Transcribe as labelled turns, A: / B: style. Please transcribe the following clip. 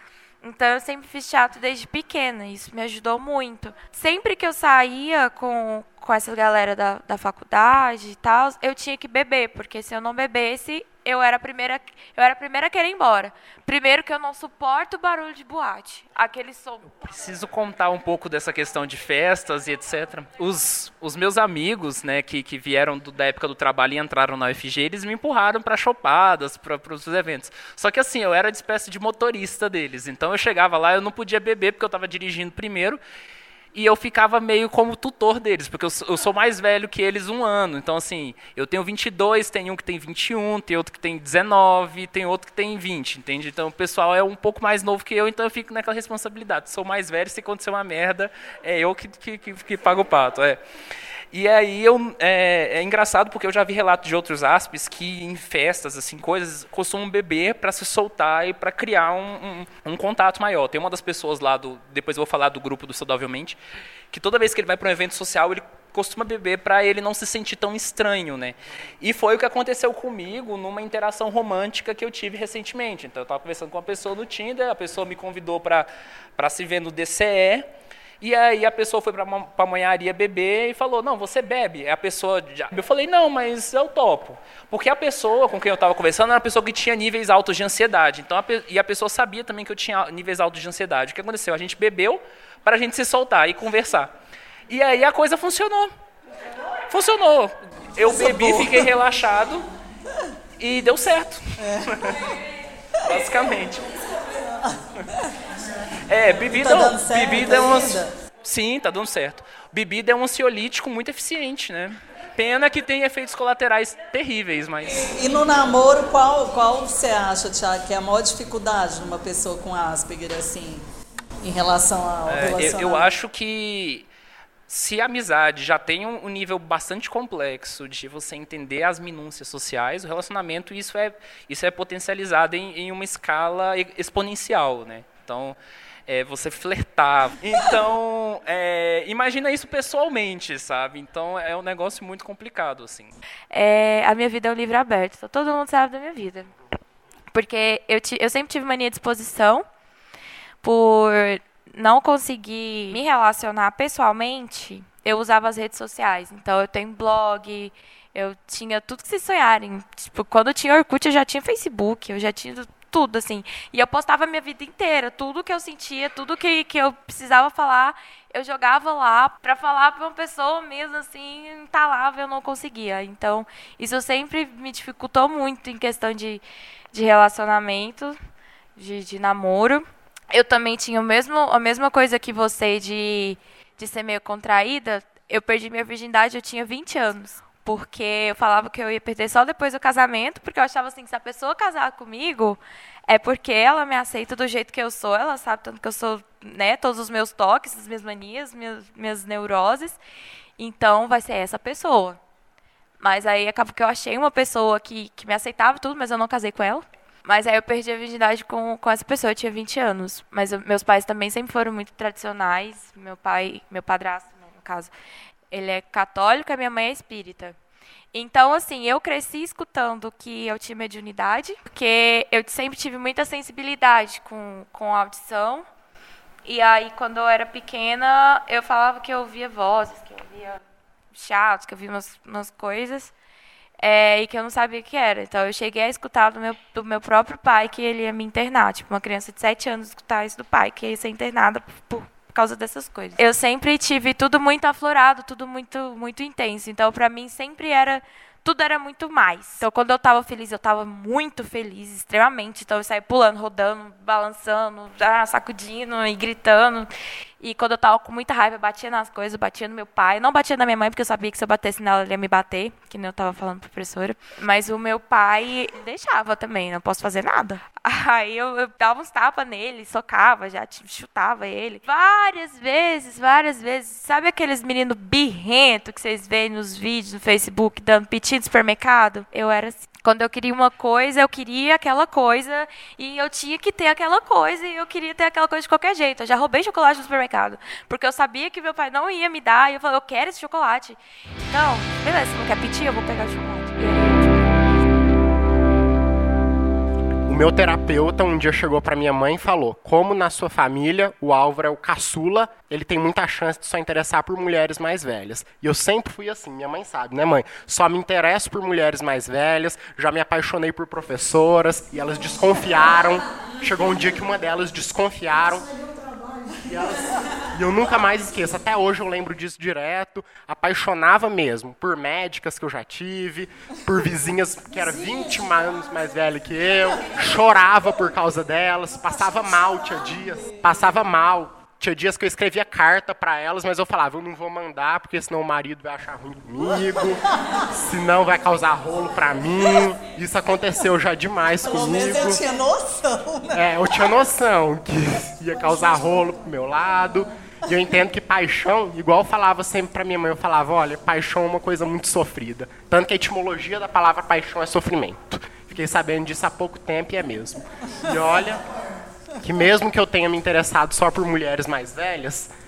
A: Então eu sempre fiz teatro desde pequena, isso me ajudou muito. Sempre que eu saía com, com essa galera da, da faculdade e tal, eu tinha que beber, porque se eu não bebesse, eu era a primeira, eu era a primeira a querer ir embora. Primeiro que eu não suporto o barulho de boate, aquele som.
B: Preciso contar um pouco dessa questão de festas e etc. Os, os meus amigos, né, que, que vieram do, da época do trabalho e entraram na UFG, eles me empurraram para chopadas, para os eventos. Só que assim, eu era de espécie de motorista deles. Então eu chegava lá, eu não podia beber porque eu estava dirigindo primeiro e eu ficava meio como tutor deles, porque eu, eu, sou mais velho que eles um ano. Então, assim, eu tenho 22, tem um que tem 21, tem outro que tem 19, tem outro que tem 20, entende? Então, o pessoal é um pouco mais novo que eu, então eu fico naquela responsabilidade. Sou mais velho, se acontecer uma merda, é eu que, que, que, que pago o pato. É. E aí eu, é, é, engraçado porque eu já vi relatos de outros aspes que em festas, assim, coisas, costumam beber para se soltar e para criar um, um, um, contato maior. Tem uma das pessoas lá, do, depois eu vou falar do grupo do Saudavelmente, que toda vez que ele vai para um evento social, ele costuma beber para ele não se sentir tão estranho, né? E foi o que aconteceu comigo numa interação romântica que eu tive recentemente. Então eu estava conversando com uma pessoa no Tinder, a pessoa me convidou para se ver no DCE, e aí a pessoa foi para a manharia beber e falou: Não, você bebe. A pessoa. Já... Eu falei: Não, mas eu topo. Porque a pessoa com quem eu estava conversando era uma pessoa que tinha níveis altos de ansiedade. Então, a pe... E a pessoa sabia também que eu tinha níveis altos de ansiedade. O que aconteceu? A gente bebeu para a gente se soltar e conversar. E aí a coisa funcionou. Funcionou. Eu bebi, fiquei relaxado e deu certo. É. Basicamente. É, bebida, tá dando certo bebida é uma. Sim, tá dando certo. Bebida é um ansiolítico muito eficiente, né? Pena que tem efeitos colaterais terríveis, mas.
C: E no namoro, qual, qual você acha, Tiago, que é a maior dificuldade numa pessoa com Asperger, assim, em relação ao é,
B: relacionamento? Eu, eu acho que se a amizade já tem um, nível bastante complexo de você entender as minúcias sociais, o relacionamento isso é isso é potencializado em, em uma escala exponencial, né? Então é, você flertar. Então, é, imagina isso pessoalmente, sabe? Então, é um negócio muito complicado, assim.
A: É, a minha vida é um livro aberto. Todo mundo sabe da minha vida. Porque eu, eu sempre tive mania de exposição por não conseguir me relacionar pessoalmente, eu usava as redes sociais. Então, eu tenho blog, eu tinha tudo que vocês sonharem. Tipo, quando eu tinha Orkut, eu já tinha Facebook, eu já tinha tudo, assim. E eu postava a minha vida inteira, tudo que eu sentia, tudo que, que eu precisava falar, eu jogava lá para falar para uma pessoa mesmo, assim, entalável, eu não conseguia. Então, isso sempre me dificultou muito em questão de, de relacionamento, de, de namoro. Eu também tinha o mesmo, a mesma coisa que você de, de ser meio contraída. Eu perdi minha virgindade, eu tinha 20 anos porque eu falava que eu ia perder só depois do casamento, porque eu achava assim, se a pessoa casar comigo, é porque ela me aceita do jeito que eu sou, ela sabe tanto que eu sou, né, todos os meus toques, as minhas manias, minhas, minhas neuroses, então vai ser essa pessoa. Mas aí acabou que eu achei uma pessoa que, que me aceitava tudo, mas eu não casei com ela. Mas aí eu perdi a virgindade com, com essa pessoa, eu tinha 20 anos. Mas eu, meus pais também sempre foram muito tradicionais. Meu pai, meu padrasto, no caso, ele é católico, a minha mãe é espírita. Então, assim, eu cresci escutando que eu tinha mediunidade, porque eu sempre tive muita sensibilidade com, com a audição. E aí, quando eu era pequena, eu falava que eu ouvia vozes, que eu ouvia chatos, que eu ouvia umas, umas coisas, é, e que eu não sabia o que era. Então, eu cheguei a escutar do meu, do meu próprio pai que ele ia me internar. Tipo, uma criança de 7 anos escutar isso do pai, que ia ser internada por, por causa dessas coisas. Eu sempre tive tudo muito aflorado, tudo muito muito intenso. Então, para mim sempre era tudo era muito mais. Então, quando eu tava feliz, eu tava muito feliz, extremamente. Então, eu saía pulando, rodando, balançando, ah, sacudindo e gritando. E quando eu tava com muita raiva, eu batia nas coisas, batia no meu pai. Não batia na minha mãe, porque eu sabia que se eu batesse nela, ele ia me bater, que nem eu tava falando pra professora. Mas o meu pai deixava também, não posso fazer nada. Aí eu, eu dava uns tapas nele, socava, já chutava ele. Várias vezes, várias vezes. Sabe aqueles meninos birrento que vocês veem nos vídeos no Facebook dando piti de supermercado? Eu era assim. Quando eu queria uma coisa, eu queria aquela coisa e eu tinha que ter aquela coisa e eu queria ter aquela coisa de qualquer jeito. Eu já roubei chocolate no supermercado, porque eu sabia que meu pai não ia me dar e eu falei, eu quero esse chocolate. Então, beleza, você não quer pedir? Eu vou pegar o chocolate.
D: O meu terapeuta um dia chegou para minha mãe e falou: Como na sua família o Álvaro é o caçula, ele tem muita chance de só interessar por mulheres mais velhas. E eu sempre fui assim, minha mãe sabe, né, mãe? Só me interesso por mulheres mais velhas, já me apaixonei por professoras e elas desconfiaram. Chegou um dia que uma delas desconfiaram e, elas, e, eu nunca mais esqueço. Até hoje eu lembro disso direto. Apaixonava mesmo por médicas que eu já tive, por vizinhas que eram 20 anos mais velhas que eu. Chorava por causa delas. Passava mal, tinha dias. Passava mal. Tinha dias que eu escrevia carta para elas, mas eu falava, eu não vou mandar, porque senão o marido vai achar ruim comigo, senão vai causar rolo para mim. Isso aconteceu já demais
C: Pelo
D: comigo.
C: menos eu tinha noção, né?
D: É, eu tinha noção que ia causar rolo pro meu lado. E eu entendo que paixão, igual eu falava sempre pra minha mãe, eu falava, olha, paixão é uma coisa muito sofrida. Tanto que a etimologia da palavra paixão é sofrimento. Fiquei sabendo disso há pouco tempo e é mesmo. E olha, que mesmo que eu tenha me interessado só por mulheres mais velhas,